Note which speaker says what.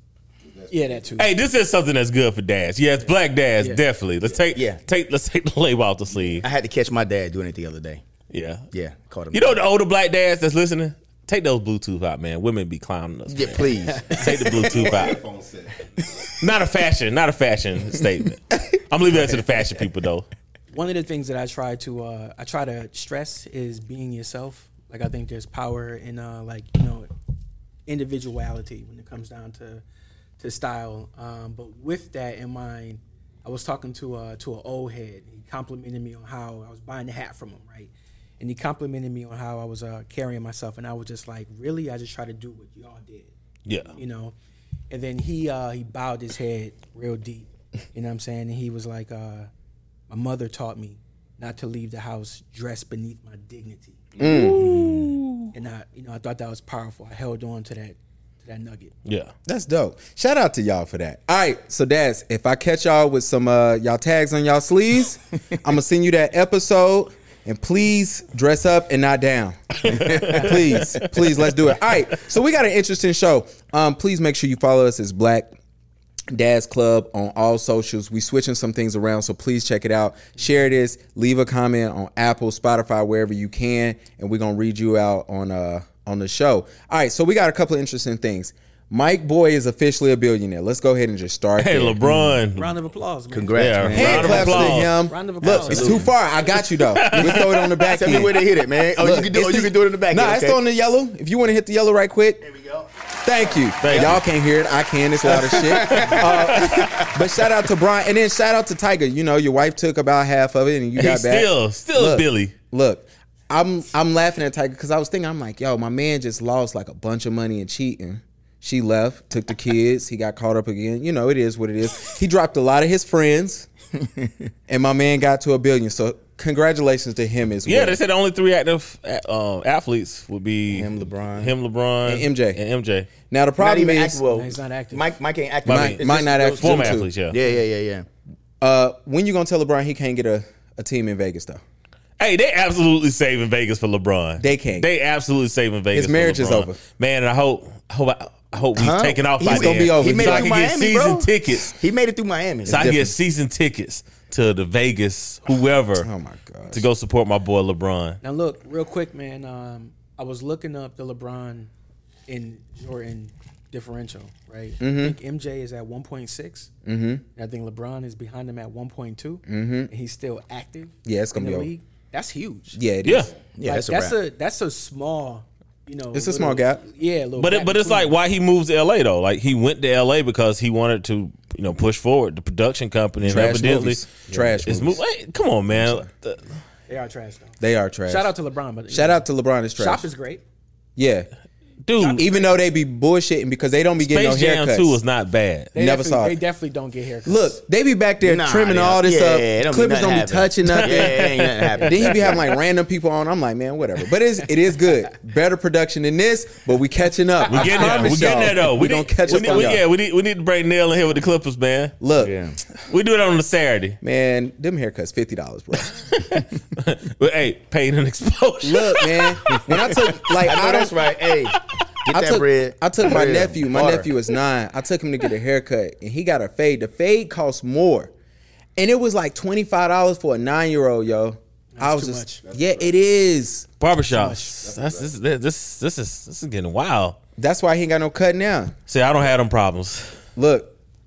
Speaker 1: yeah, that too.
Speaker 2: Hey, this is something that's good for dads. Yes, black dads,
Speaker 1: Yeah.
Speaker 2: definitely. Let's take
Speaker 3: Yeah.
Speaker 2: take let's take the label off the sleeve.
Speaker 3: I had to catch my dad doing it the other day.
Speaker 2: Yeah.
Speaker 3: Yeah, caught him.
Speaker 2: You know the older black dads that's listening? Take those Bluetooth out, man. Women be clowning us.
Speaker 3: yeah,
Speaker 2: man.
Speaker 3: please.
Speaker 2: Take the Bluetooth out.
Speaker 4: Phone set.
Speaker 2: Not a fashion, not a fashion statement. I'm leaving that to the fashion people though.
Speaker 1: one of the things that I try to uh, I try to stress is being yourself. Like I think there's power in uh, like you know individuality when it comes down to to style. Um, but with that in mind, I was talking to uh, to an old head. He complimented me on how I was buying the hat from him, right? And he complimented me on how I was uh, carrying myself, and I was just like, really, I just try to do what y'all did
Speaker 2: Yeah.
Speaker 1: you know. And then he uh, he bowed his head real deep, you know what I'm saying? And he was like, uh, "My mother taught me not to leave the house dressed beneath my dignity." Mm-hmm. And I, you know, I thought that was powerful. I held on to that to that nugget.
Speaker 2: Yeah.
Speaker 5: That's dope. Shout out to y'all for that. All right, so dads, if I catch y'all with some uh y'all tags on y'all sleeves, I'm gonna send you that episode. And please dress up and not down. please, please, let's do it. All right, so we got an interesting show. Um, please make sure you follow us as Black Dad's Club on all socials. We switching some things around, so please check it out. Share this, leave a comment on Apple, Spotify, wherever you can, and we're gonna read you out on uh on the show. All right, so we got a couple of interesting things. Mike Boy is officially a billionaire. Let's go ahead and just start.
Speaker 2: Hey
Speaker 5: there.
Speaker 2: LeBron.
Speaker 1: Round of applause, man.
Speaker 3: Congrats,
Speaker 2: Yeah,
Speaker 3: man.
Speaker 5: Hand
Speaker 2: Round of
Speaker 5: claps to
Speaker 2: applause.
Speaker 5: him.
Speaker 1: Round of applause.
Speaker 5: Look, it's too far. I got you though. We'll throw it on the back
Speaker 3: Tell
Speaker 5: end.
Speaker 3: me where to hit it, man. Oh, you
Speaker 5: Look,
Speaker 3: can do,
Speaker 5: it's
Speaker 3: oh, you
Speaker 5: the-
Speaker 3: can do it in the back.
Speaker 5: Nah,
Speaker 3: end,
Speaker 5: it's
Speaker 3: okay?
Speaker 5: on the yellow. If you want to hit the yellow right quick,
Speaker 3: There we go.
Speaker 5: Thank you.
Speaker 2: Thank
Speaker 5: Y'all
Speaker 2: you.
Speaker 5: can't hear it. I can. It's loud as shit. Uh, but shout out to Brian, and then shout out to Tiger. You know, your wife took about half of it, and you
Speaker 2: He's
Speaker 5: got back.
Speaker 2: still still a
Speaker 5: Look.
Speaker 2: Billy.
Speaker 5: Look, I'm I'm laughing at Tiger because I was thinking I'm like, yo, my man just lost like a bunch of money and cheating. She left, took the kids. He got caught up again. You know, it is what it is. He dropped a lot of his friends, and my man got to a billion. So congratulations to him as well.
Speaker 2: Yeah, they said the only three active uh, um, athletes would be
Speaker 3: Him, LeBron.
Speaker 2: him, LeBron,
Speaker 5: And MJ.
Speaker 2: and MJ.
Speaker 5: now the
Speaker 3: Not
Speaker 5: problem
Speaker 3: even
Speaker 5: is,
Speaker 3: active. Well,
Speaker 1: He's not active.
Speaker 3: Mike, Mike ain't active.
Speaker 2: Mike-
Speaker 3: It's
Speaker 5: Mike
Speaker 3: just
Speaker 5: not
Speaker 3: those
Speaker 5: active.
Speaker 3: two.
Speaker 2: Former
Speaker 5: too.
Speaker 2: athletes, yeah.
Speaker 3: Yeah, yeah, yeah, yeah.
Speaker 5: uh, when you gonna tell LeBron he can't get a, a team in Vegas though?
Speaker 2: Hey, they absolutely saving Vegas for LeBron.
Speaker 5: They can't.
Speaker 2: They absolutely saving Vegas.
Speaker 5: His marriage
Speaker 2: for
Speaker 5: is
Speaker 2: LeBron.
Speaker 5: over.
Speaker 2: man. And I hope, I hope, I, I hope he's
Speaker 3: Huh?
Speaker 2: taken off.
Speaker 3: He's
Speaker 2: by
Speaker 3: gonna
Speaker 2: then.
Speaker 3: be over. He made
Speaker 2: So
Speaker 3: it
Speaker 2: I
Speaker 3: through
Speaker 2: can get
Speaker 3: Miami,
Speaker 2: season
Speaker 3: bro.
Speaker 2: tickets.
Speaker 3: He made it through Miami.
Speaker 2: So I can
Speaker 3: Different.
Speaker 2: get season tickets to the Vegas, whoever.
Speaker 5: Oh my god.
Speaker 2: To go support my boy LeBron.
Speaker 1: Now look, real quick, man. Um, I was looking up the LeBron and Jordan differential, right?
Speaker 5: Mm-hmm.
Speaker 1: I think MJ is at 1.6, mm-hmm. and I think LeBron is behind him at one2 and he's still active.
Speaker 5: Mm-hmm. Yeah, it's gonna
Speaker 1: in the
Speaker 5: be a-
Speaker 1: league. That's huge.
Speaker 5: Yeah, it is.
Speaker 2: Yeah.
Speaker 3: Yeah,
Speaker 1: Like,
Speaker 3: that's a
Speaker 1: that's
Speaker 3: wrap.
Speaker 1: a that's a small, you know,
Speaker 5: It's a small gap.
Speaker 1: Yeah, a little
Speaker 2: But
Speaker 1: gap
Speaker 2: it, but it's
Speaker 1: between
Speaker 2: like why he moves to LA though. Like he went to LA because he wanted to you know push forward the production company. and
Speaker 5: Trash
Speaker 2: evidently,
Speaker 5: movies. Trash
Speaker 2: It's
Speaker 5: movies.
Speaker 2: mo- hey, come on, man. The-
Speaker 1: they are trash though.
Speaker 5: They are trash.
Speaker 1: Shout out to LeBron, but
Speaker 5: Shout out to LeBron is trash.
Speaker 1: Shop is great.
Speaker 5: yeah.
Speaker 2: Dude,
Speaker 5: Even though they be bullshitting because they don't be getting
Speaker 2: Space Jam
Speaker 5: no haircuts.
Speaker 2: Two was not bad.
Speaker 1: They
Speaker 5: Never
Speaker 1: definitely-
Speaker 5: saw it.
Speaker 1: They definitely don't get haircuts.
Speaker 5: Look, they be back there
Speaker 3: Nah,
Speaker 5: trimming
Speaker 3: they-
Speaker 5: all this
Speaker 3: yeah,
Speaker 5: up.
Speaker 3: it don't be
Speaker 5: Clippers
Speaker 3: nothing
Speaker 5: don't be
Speaker 3: happening.
Speaker 5: touching nothing.
Speaker 3: Yeah, ain't nothing
Speaker 5: then
Speaker 3: happening.
Speaker 5: he be having like random people on. I'm like, man, whatever. But it's, it is good. Better production than this, but we catching up.
Speaker 2: We
Speaker 5: I
Speaker 2: getting there. We
Speaker 5: promise
Speaker 2: getting
Speaker 5: y'all,
Speaker 2: there though.
Speaker 5: We,
Speaker 2: We,
Speaker 5: gonna
Speaker 2: need-
Speaker 5: catch
Speaker 2: we
Speaker 5: up.
Speaker 2: need-
Speaker 5: on
Speaker 2: we-
Speaker 5: y'all.
Speaker 2: Yeah, we need we need to bring Neil in here with the Clippers, man.
Speaker 5: Look,
Speaker 3: Yeah.
Speaker 2: We do it on a Saturday.
Speaker 5: man, them haircuts fifty dollars, bro.
Speaker 2: But hey, pain and exposure.
Speaker 5: Look, man, when I took like I,
Speaker 3: Oh,
Speaker 5: don't-
Speaker 3: that's right. Hey, get
Speaker 5: I
Speaker 3: that
Speaker 5: took,
Speaker 3: bread.
Speaker 5: I took my
Speaker 3: Bread,
Speaker 5: nephew. My
Speaker 3: butter.
Speaker 5: nephew is nine. I took him to get a haircut, and he got a fade. The fade costs more, and it was like twenty five dollars for a nine year old, yo. I was
Speaker 1: too
Speaker 5: just, yeah, it is.
Speaker 2: Barbershops. That's this this this is this is getting wild.
Speaker 5: That's why he ain't got no cut now.
Speaker 2: See, I don't have them problems.
Speaker 5: Look,